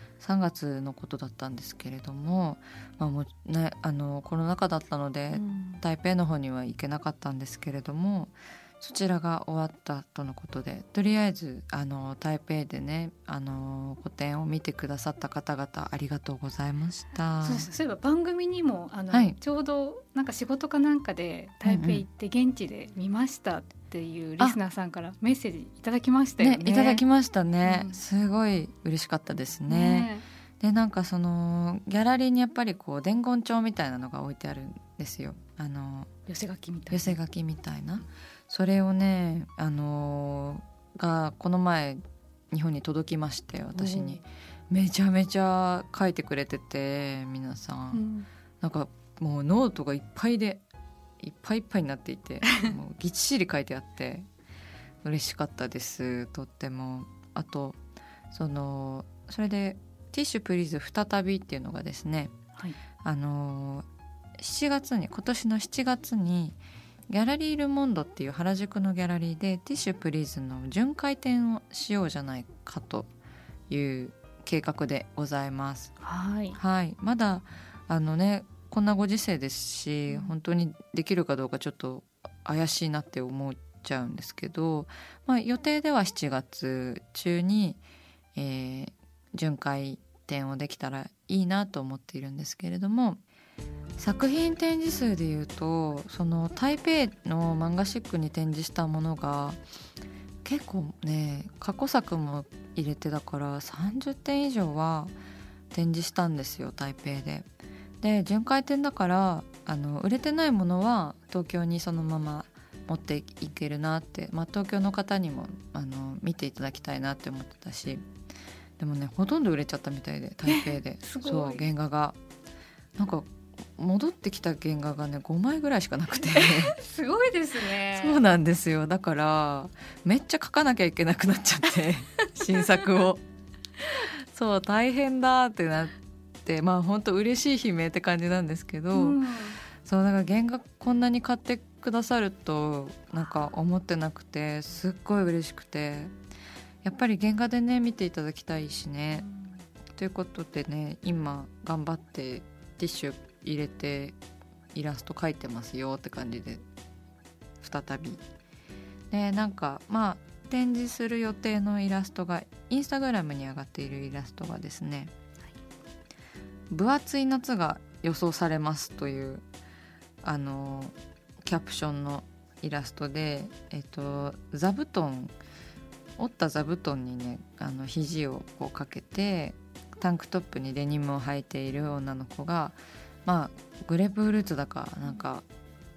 3月のことだったんですけれども,、まあもうね、あのコロナ禍だったので、うん。台北の方には行けなかったんですけれどもそちらが終わったとのことでとりあえずあの台北でねあの個展を見てくださった方々ありがとうございました。そうそういえば番組にもあの、はい。ちょうどなんか仕事かなんかで台北行って現地で見ましたっていうリスナーさんからメッセージいただきましたよね。ねいただきましたね、うん。すごい嬉しかったですね。ね。でなんかそのギャラリーにやっぱりこう伝言帳みたいなのが置いてあるんですよ。あの寄せ書きみたい寄せ書きみたいな。それをねあのーがこの前日本に届きまして私に。めちゃめちゃ書いてくれてて皆さん、な、うん。なんかもうノートがいっぱいでいっぱいいっぱいになっていて もうぎっしり書いてあって嬉しかったですとっても。あとそのそれで「ティッシュプリーズ再び」っていうのがですねはい。あの7月に今年の7月にギャラリー・ル・モンドっていう原宿のギャラリーでティッシュプリーズの巡回展をしようじゃないかという計画でございます。はい。はい、まだあのねこんなご時世ですし、うん本当にできるかどうかちょっと怪しいなって思っちゃうんですけど、まあ、予定では7月中に、えー巡回展をできたらいいなと思っているんですけれども作品展示数でいうとその台北の漫画シックに展示したものが結構ね過去作も入れてだから30点以上は展示したんですよ台北で。で巡回展だからあの売れてないものは東京にそのまま持っていけるなって、まあ、東京の方にもあの見ていただきたいなって思ってたしでもねほとんど売れちゃったみたいで台北で。そう原画が。なんか戻ってきた原画がね5枚ぐらいしかなくて。すごいですね。そうなんですよ。だからめっちゃ描かなきゃいけなくなっちゃって新作を。そう大変だってなってまあ本当嬉しい悲鳴って感じなんですけど、うん。そうだから原画こんなに買ってくださるとなんか思ってなくてすっごい嬉しくてやっぱり原画でね見ていただきたいしねということでね今頑張ってティッシュ入れてイラスト描いてますよって感じで再び。でなんかまあ展示する予定のイラストがインスタグラムに上がっているイラストがですね「分厚い夏が予想されます」というあのキャプションのイラストでえっと座布団折った座布団にねあの肘をこうかけてタンクトップにデニムを履いている女の子がまあグレープフルーツだかなんか